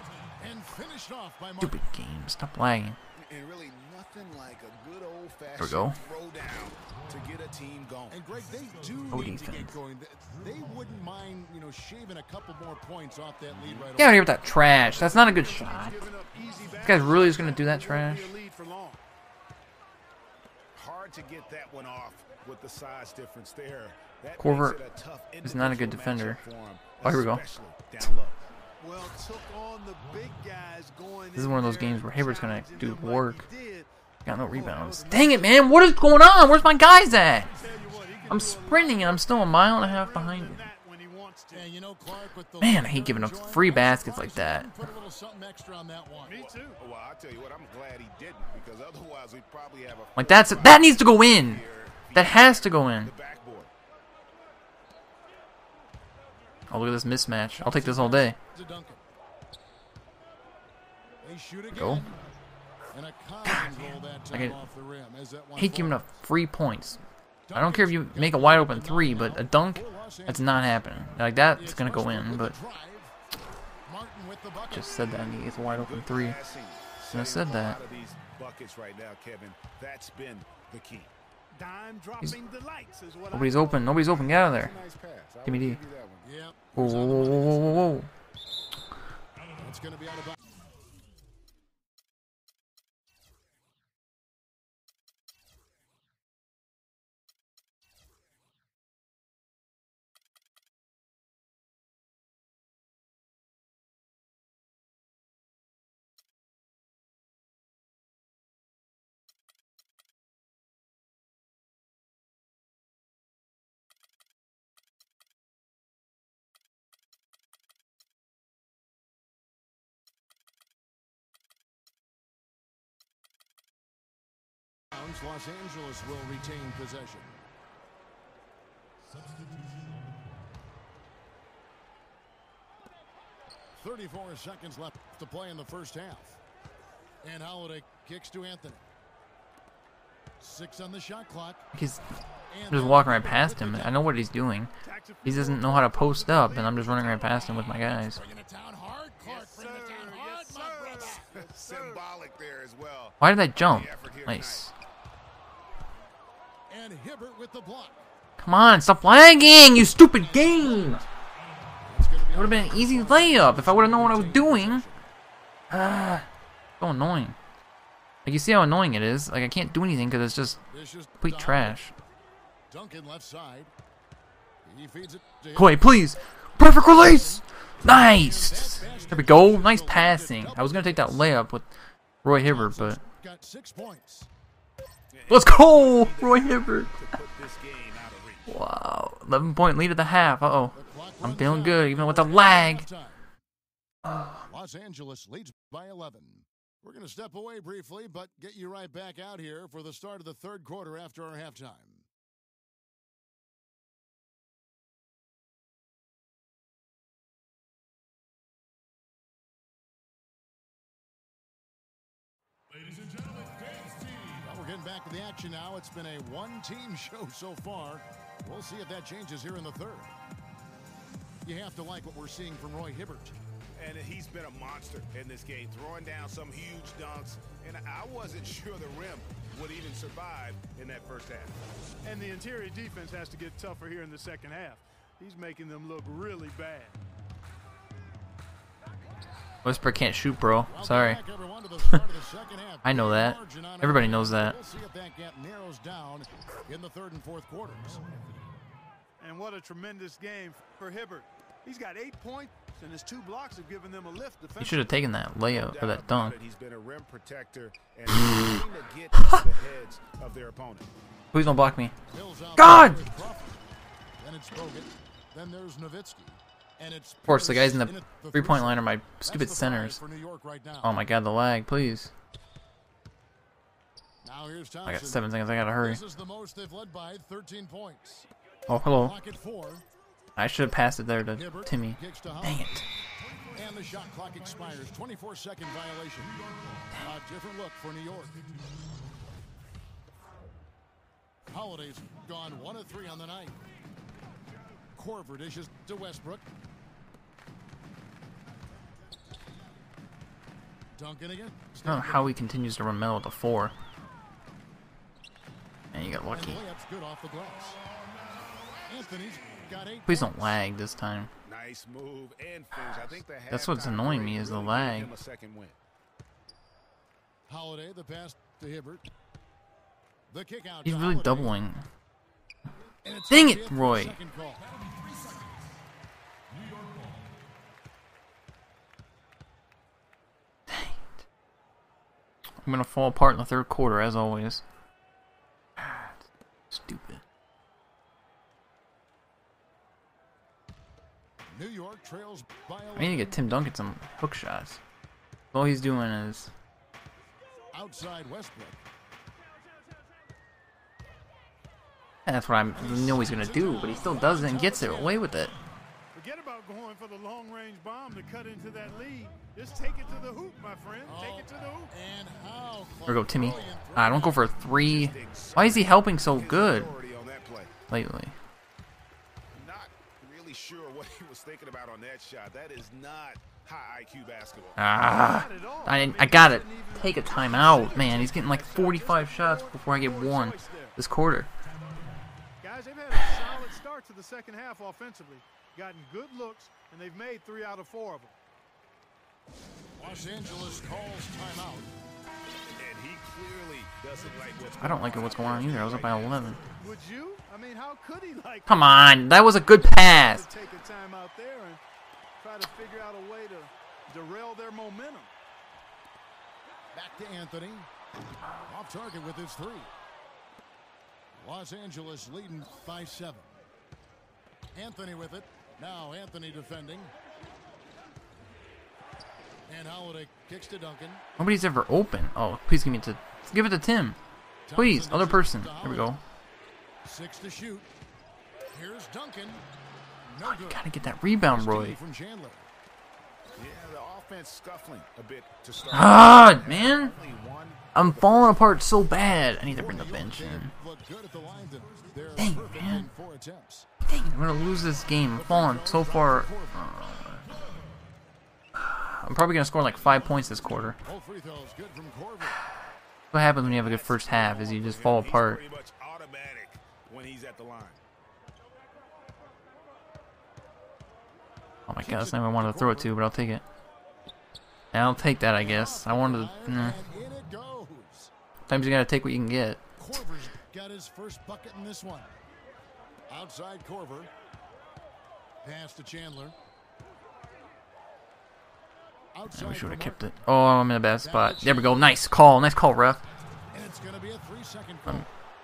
And finished off by Martin. Stupid game. Stop lagging. And nothing like a good old fashioned we go. throwdown to get a team going. And Greg, they do Oh, need to get defense. going. They- They wouldn't mind, you know, shaving a couple more points off that lead right Get out of here with that trash. That's not a good shot. Giving up easy This guy's really just gonna do that trash. be a lead for long. Hard to get that one off with the size difference there. That Korver makes it a tough is not a good defender. matchup for him, Oh, here we go. especially Down low. Well, took on the big guys going This is one of those games where Hayward's gonna do work. did. Got no rebounds. Dang it, man. What is going on? Where's my guys at? I'm sprinting and I'm still a mile and a half behind you. Man, I hate giving up free baskets like that. Like that's that needs to go in. That has to go in. Oh look at this mismatch. I'll take this all day. Go. And a Collins roll that time I get- off the rim as that one I hate giving up free points. I don't care if you make a wide open three, but a dunk, that's not happening. Like that's gonna go in, but Martin with the bucket. just said that and he gets a wide open three. And I said setting up a that. lot buckets right now, Kevin. That's been the key. Dime dropping delights is what I Nobody's open. Nobody's open. Get out of there. Nice Give me D. give you that one. Yep. Whoa, whoa, whoa, whoa, whoa, whoa, seconds. Los Angeles will retain possession. Thirty-four seconds left to play in the first half. And Holiday kicks to Anthony. Six on the shot clock. He's just walking right past him. I know what he's doing. He doesn't know how to post up, and I'm just running right past him with my guys. Bringing it down hard. Clark Yes, bringing it sir. down hard, Yes, my sir. brother. Symbolic there as well. Why did I jump? The effort here Nice. And Hibbert with the block. Come on, stop lagging, you stupid game! It's going to be It would have been an easy layup if I would have known what I was doing. Ah, so annoying. Like, you see how annoying it is? Like, I can't do anything because it's just complete trash. Duncan left side. He feeds it to him. Koi, please! Perfect release! Nice! There we go. Nice passing. I was going to take that layup with Roy Hibbert, but... Got six points. Let's go! Roy Hibbert! To put this game out of reach. Wow. 11 point lead at the half. Uh-oh. I'm feeling good, even with the lag. Los Angeles leads by 11. We're going to step away briefly, but get you right back out here for the start of the third quarter after our halftime. Back to the action now. It's been a one-team show so far. We'll see if that changes here in the third. You have to like what we're seeing from Roy Hibbert. And he's been a monster in this game, throwing down some huge dunks. And I wasn't sure the rim would even survive in that first half. And the interior defense has to get tougher here in the second half. He's making them look really bad. Whisper can't shoot, bro. Sorry. back, everyone, to the start of the second half. I know that. Everybody knows that. We'll see if that gap narrows down in the third and fourth quarters. And what a tremendous game for Hibbert. He's got eight points, and his two blocks have given them a lift He should have taken that layup or that about dunk. He's been a rim protector and to get into the heads of their opponent. Please don't block me. God! there with Crawford. Then it's Bogut. Then there's Nowitzki. And it's Of course, the guys in the three-point three line are my stupid centers. For New York right. Oh my god, the lag, please. Now here's I got seven seconds, I gotta hurry. This is the most they've led by 13 points. Oh, hello. I should have passed it there to Timmy. to Dang it. And the shot clock expires. 24 second violation. A different look for New York. Holiday's gone one of three on the night. Korver dishes to Westbrook. Duncan again. I don't know how he continues to run metal with a four. And you got lucky. layup's good off the glass. Anthony's got eight. Please don't lag this time. Nice move and finish. I think the That's what's annoying me is the lag. a second win. Holiday, the pass to Hibbert. The kick out. He's really doubling. Dang it, Roy. second call. I'm gonna fall apart in the third quarter, as always. Ah, stupid. New York trails by I need to get Tim Duncan some hook shots. All he's doing is outside Westbrook. That's what I know he's gonna do, but he still does it and gets it away with it. Forget about going for the long-range bomb to cut into that lead. Just take it to the hoop, my friend. Take it to the hoop. And how Here we go, Timmy. brilliant throw. Ah, don't go for a three. Why is he helping so good authority on that lately? Not really sure what he was thinking about on that shot. That is not high IQ basketball. Ah, Not at all. I, I gotta take a timeout, man. He's getting like 45 shots before I get one this quarter. Guys, they've had a solid start to the second half offensively. Gotten good looks, and they've made three out of four of them. Los Angeles calls timeout. And he clearly doesn't like what's I don't like what's going on either. I was up by 11. Would you? I mean, how could he like Come on, that was a good pass. take a time out there and try to figure out a way to derail their momentum? Back to Anthony. Off target with his three. Los Angeles leading by seven. Anthony with it. Now Anthony defending. And Holiday kicks to Duncan. Nobody's ever open. Oh, please give me to give it to Tim. Please, other person. There we go. Six to shoot. Here's Duncan. No good. Gotta get that rebound, Roy. From Chandler. Yeah, the offense scuffling a bit to start. Ah, man. I'm falling apart so bad. I need to bring the bench in. look good at the line tonight. They're Dang, man. in four attempts. Dang, I'm gonna lose this game. I'm falling so far. I'm probably gonna score like five points this quarter. All free throws good from Korver. What happens when you have a good first half is you just fall he's apart. pretty much automatic when he's at the line. Oh my god, that's not what I wanted to throw it to, but I'll take it. I'll take that, I guess. I wanted to. Nah. And in it goes. Sometimes you gotta take what you can get. Korver's got his first bucket in this one. Outside Korver. Pass to Chandler. I Outside wish I would have kept it. Oh, I'm in a bad spot. There we go. Nice call. Nice call, ref. It's going to be a three-second call. Um,